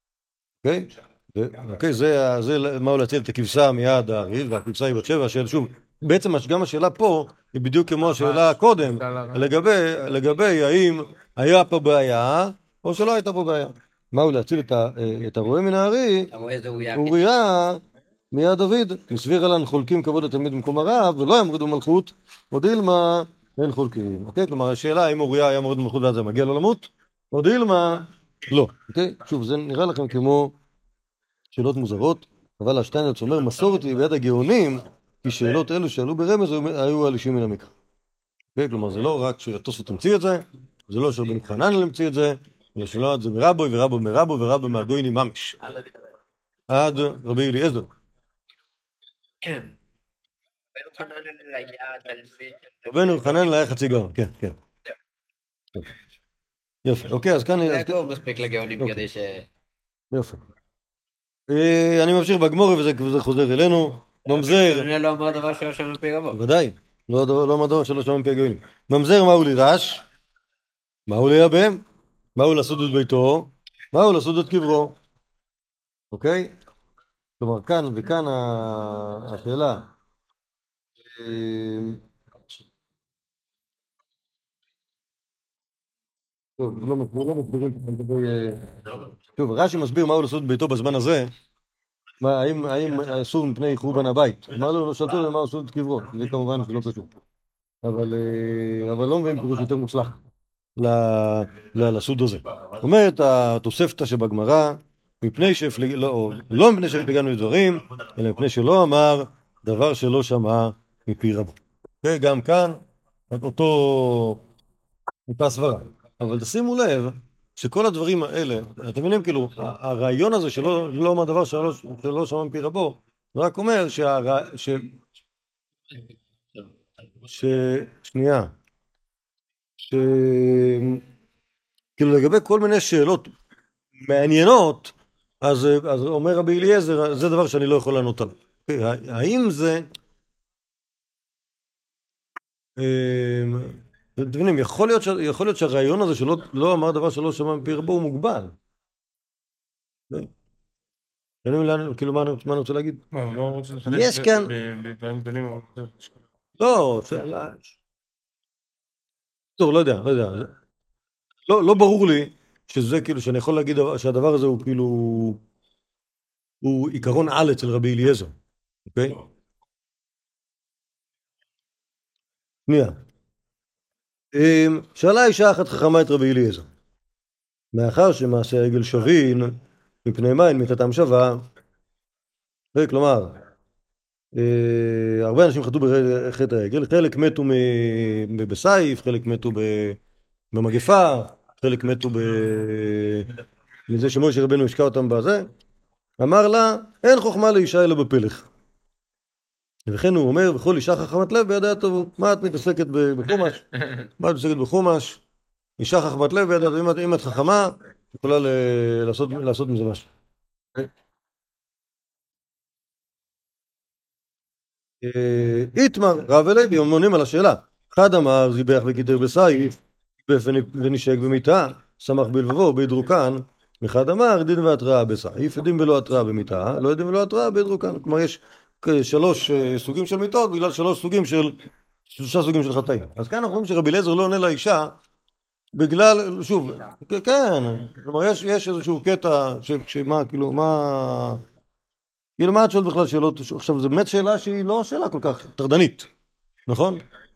אוקיי? אוקיי, זה, ה- זה מהו להציל את הכבשה מיד הארי, והכבשה היא בת שבע, שוב, בעצם גם השאלה פה היא בדיוק כמו השאלה קודם, לגבי, לגבי האם היה פה בעיה או שלא הייתה פה בעיה. מהו להציל את, הרועה מן הארי? אתה רואה איזה אוריה? מיד דוד. מסביר עליהם חולקים כבוד התלמיד במקום הרב, ולא ימרידו מלכות, ודילמה אין חולקים. אוקיי? כלומר, השאלה האם אוריה היה מורד מלכות ואז זה מגיע לו למות, או דילמה, לא. אוקיי? שוב, זה נראה לכם כמו שאלות מוזרות, אבל השטיינרץ אומר, מסורת היא ביד הגאונים, כי שאלות אלו שעלו ברמז היו- אלישים מן המקרא. אוקיי? כלומר, זה לא רק שהטוסות המציא את זה, זה לא שרבן חנן המציא את זה, אלא שלא זה מרבוי ורבו מרבו ורבו מהגויני ממש. עד רבי אליעזר. כן. בן חנן היה תלמיד של- רבנו יוחנן היה חצי גאון, כן, כן. יופי, אוקיי, אז כאן... זה טוב מספיק לגאונים אוקיי. כדי ש... יופי. אה, אני ממשיך בגמורי וזה חוזר אלינו. ממזר, זה לא אמר דבר שלא שמע מפי רבו. ודאי, לא הדבר- לא מדור שלא שמע מפי הגויים. ממזר מהו לירש? מהו לייבם? מהו לעשות את ביתו? מהו לעשות את קברו? אוקיי? כלומר, כאן וכאן השאלה. טוב, לא לא מסבירים לגבי... אה, שוב, רש"י מסביר מהו לעשות את ביתו בזמן הזה. מה, האם, אסור מפני חורבן הבית? אמר לו, לא שלטו למה אסור את קברו, זה כמובן שלא קשור. אבל, אה, אבל לא מבין פירוש יותר מוצלח לסוד הזה. אומרת התוספתא שבגמרא, מפני שהפליג... לא, לא מפני שהפליגנו לדברים, אלא מפני שלא אמר דבר שלא שמע מפי רבו. וגם כאן, אותו, אותה סברה. אבל תשימו לב שכל הדברים האלה, אתם מבינים, כאילו, הרעיון הזה שלא לא אומר דבר שלא, שלא שמע מפי רבו, זה רק אומר שהרע... ש... ש... שנייה. ש... כאילו לגבי כל מיני שאלות מעניינות, אז, אז אומר רבי אליעזר, זה דבר שאני לא יכול לענות עליו. האם זה... אמ, אתם מבינים, יכול להיות, ש... יכול להיות שהרעיון הזה שלא לא אמר דבר שלא שמע מפי רבו הוא מוגבל. אתם לאן- כאילו מה אני רוצה להגיד? לא לחדש יש כאן- לא. טוב, לא יודע, לא יודע. לא, לא ברור לי שזה כאילו, שאני יכול להגיד דבר- שהדבר הזה הוא כאילו... הוא עיקרון על אצל רבי אליעזר, אוקיי? שנייה. אמ, שאלה אישה אחת חכמה את רבי אליעזר. מאחר שמעשה העגל שווין, מפני מים מיתתם שווה, אה, כלומר, אה, הרבה אנשים חטאו בחטא העגל, חלק מתו בסייף, חלק מתו במגפה, חלק מתו ב- מזה שמשה רבנו השקע אותם בזה, אמר לה, אין חוכמה לאישה אלא בפלך. וכן הוא אומר, וכל אישה חכמת לב בידיה טובו. מה את מתעסקת בחומש? מה את מתעסקת בחומש? אישה חכמת לב בידיה טובו. אם את- חכמה, את יכולה לעשות- מזה משהו. אה, איתמר, רב הם עונים על השאלה. אחד אמר, זיבח וקיטר בסייף, ונשק במיטה, שמח בלבבו, בהדרוקן. אחד אמר, דין והתראה בסייף, דין ולא התראה במיטה, לא דין ולא התראה בהדרוקן. כלומר, יש שלוש אה, סוגים של מיטות, בגלל שלוש סוגים של, שלושה סוגים של חטאים. אז כאן אנחנו רואים שרבי אליעזר לא עונה לאישה, בגלל, שוב, כן, כלומר, יש, יש איזשהו קטע, ש- שמה, כאילו, מה... כאילו מה את שואלת בכלל שאלות, עכשיו זו באמת שאלה שהיא לא שאלה כל כך טרדנית, נכון?